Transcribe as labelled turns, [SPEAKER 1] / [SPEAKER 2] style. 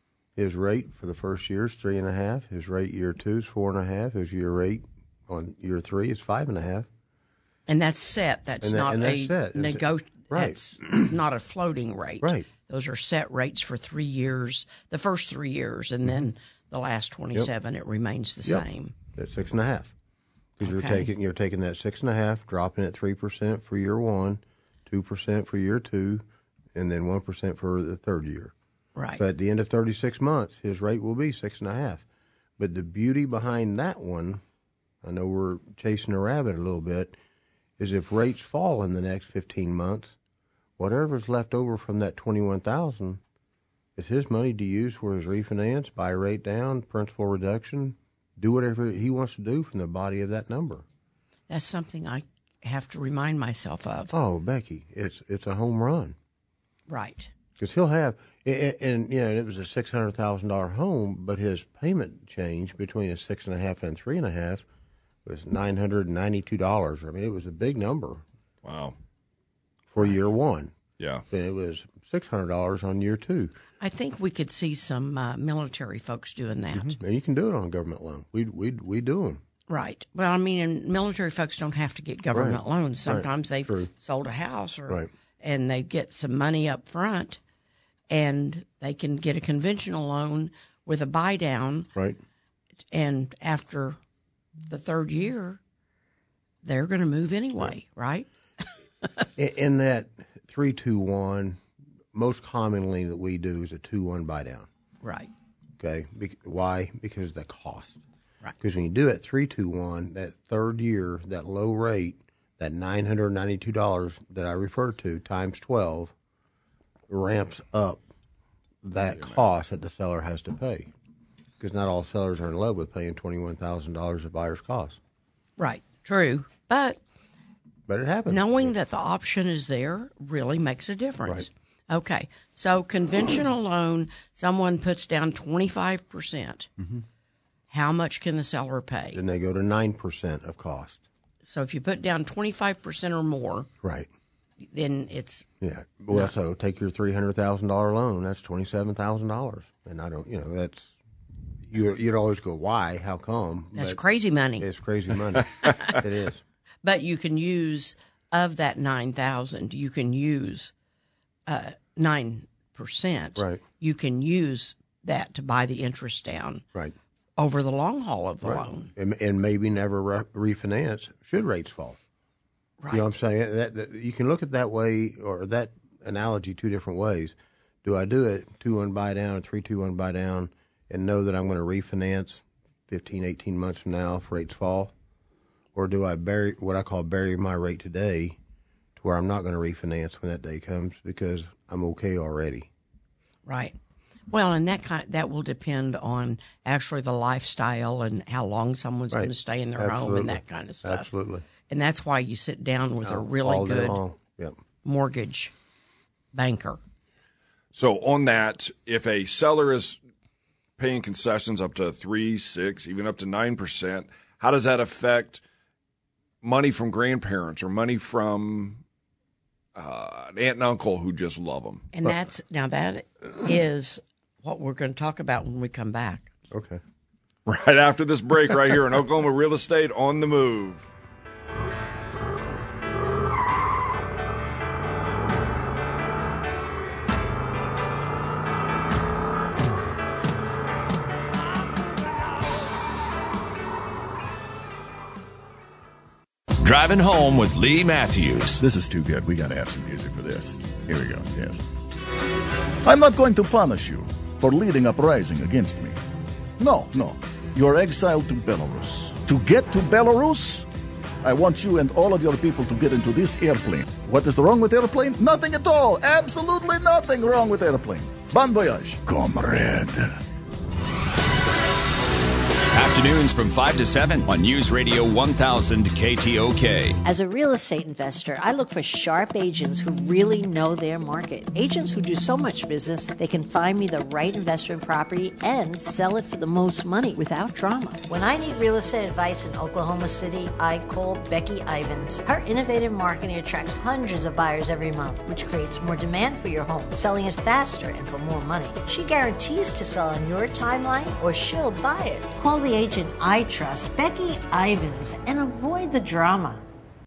[SPEAKER 1] His rate for the first year is three and a half. His rate year two is four and a half. His year rate on year three is five and a half.
[SPEAKER 2] and that's set. That's
[SPEAKER 1] And that-
[SPEAKER 2] not
[SPEAKER 1] and that's
[SPEAKER 2] a
[SPEAKER 1] set. It's-
[SPEAKER 2] nego-
[SPEAKER 1] right.
[SPEAKER 2] That's not a floating rate.
[SPEAKER 1] Right.
[SPEAKER 2] Those are set rates for three years, the first three years, and then the last twenty-seven, it remains the.
[SPEAKER 1] Yep.
[SPEAKER 2] same.
[SPEAKER 1] That's six and a half. Because you're taking you're taking that six and a half, dropping it three percent for year one, two percent for year two, and then one percent for the third year.
[SPEAKER 2] Right.
[SPEAKER 1] So at the end of thirty six months, his rate will be six and a half. But the beauty behind that one, I know we're chasing a rabbit a little bit, is if rates fall in the next fifteen months, whatever's left over from that twenty one thousand is his money to use for his refinance, buy rate down, principal reduction, do whatever he wants to do from the body of that number.
[SPEAKER 2] That's something I have to remind myself of.
[SPEAKER 1] Oh, Becky, it's it's a home run
[SPEAKER 2] Right.
[SPEAKER 1] because he'll have and, and you know it was a six hundred thousand dollar home, but his payment change between a six and a half and three and a half was nine hundred and ninety two dollars. I mean, it was a big number
[SPEAKER 3] Wow.
[SPEAKER 1] for year one.
[SPEAKER 3] Yeah.
[SPEAKER 1] And it was six hundred dollars on year two,
[SPEAKER 2] I think we could see some uh, military folks doing that.
[SPEAKER 1] and you can do it on a government loan. We we we do them.
[SPEAKER 2] Right. Well, I mean, and military folks don't have to get government
[SPEAKER 1] Right.
[SPEAKER 2] loans. Sometimes they've
[SPEAKER 1] True.
[SPEAKER 2] sold a house or
[SPEAKER 1] Right.
[SPEAKER 2] and they get some money up front and they can get a conventional loan with a buy down
[SPEAKER 1] Right.
[SPEAKER 2] and after the third year they're going to move anyway, right?
[SPEAKER 1] In, in that three two one, most commonly that we do is a two one buy down.
[SPEAKER 2] Right.
[SPEAKER 1] Okay, Bec- why? Because of the cost.
[SPEAKER 2] Right.
[SPEAKER 1] Because when you do it three two one, that third year, that low rate, that nine hundred ninety two dollars that I referred to times twelve, ramps up that cost that the seller has to pay. Because not all sellers are in love with paying twenty one thousand dollars of buyer's cost,
[SPEAKER 2] Right. True. But
[SPEAKER 1] but it happens.
[SPEAKER 2] knowing that the option is there really makes a difference. Okay, so conventional loan, someone puts down 25%. percent mm-hmm. How much can the seller pay?
[SPEAKER 1] then they go to nine percent of cost.
[SPEAKER 2] So if you put down 25% or more,
[SPEAKER 1] Right.
[SPEAKER 2] then it's
[SPEAKER 1] Yeah. Well, so take your three hundred thousand dollar loan. That's twenty seven thousand dollars, and I don't. You know, that's you. You'd always go, why? How come?
[SPEAKER 2] that's
[SPEAKER 1] But
[SPEAKER 2] crazy money.
[SPEAKER 1] It's crazy money. it is.
[SPEAKER 2] But you can use of that 9,000, you can use uh, 9%.
[SPEAKER 1] Right.
[SPEAKER 2] You can use that to buy the interest down
[SPEAKER 1] Right.
[SPEAKER 2] over the long haul of the loan.
[SPEAKER 1] And, and maybe never re- refinance should rates fall.
[SPEAKER 2] Right.
[SPEAKER 1] You know what I'm saying? That, that you can look at that way or that analogy two different ways. Do I do it two one buy down, three two one buy down, and know that I'm going to refinance 15, 18 months from now if rates fall, or do I bury what I call bury my rate today, to where I'm not going to refinance when that day comes because I'm okay already.
[SPEAKER 2] Right. Well, and that kind that will depend on actually the lifestyle and how long someone's
[SPEAKER 1] Right.
[SPEAKER 2] going to stay in their home and that kind of stuff.
[SPEAKER 1] Absolutely.
[SPEAKER 2] And that's why you sit down with a really
[SPEAKER 1] All
[SPEAKER 2] good
[SPEAKER 1] long. Yep.
[SPEAKER 2] mortgage banker.
[SPEAKER 3] So on that, if a seller is paying concessions up to three, six, even up to nine percent, how does that affect money from grandparents or money from uh, an aunt and uncle who just love them?
[SPEAKER 2] And that's now that is what we're going to talk about when we come back.
[SPEAKER 1] Okay.
[SPEAKER 3] Right after this break, right here in Oklahoma Real Estate on the Move.
[SPEAKER 4] Driving home with Lee Matthews.
[SPEAKER 5] This is too good. We got to have some music for this. Here we go. Yes. I'm not going to punish you for leading uprising against me. No, no. You're exiled to Belarus. To get to Belarus, I want you and all of your people to get into this airplane. What is wrong with airplane? Nothing at all. Absolutely nothing wrong with airplane. Bon voyage, comrade.
[SPEAKER 4] Afternoons from 5 to 7 on News Radio 1000 KTOK.
[SPEAKER 6] As a real estate investor, I look for sharp agents who really know their market. Agents who do so much business, they can find me the right investment property and sell it for the most money without drama. When I need real estate advice in Oklahoma City, I call Becky Ivins. Her innovative marketing attracts hundreds of buyers every month, which creates more demand for your home, selling it faster and for more money. She guarantees to sell on your timeline or she'll buy it. Call the agent I trust, Becky Ivins, and avoid the drama.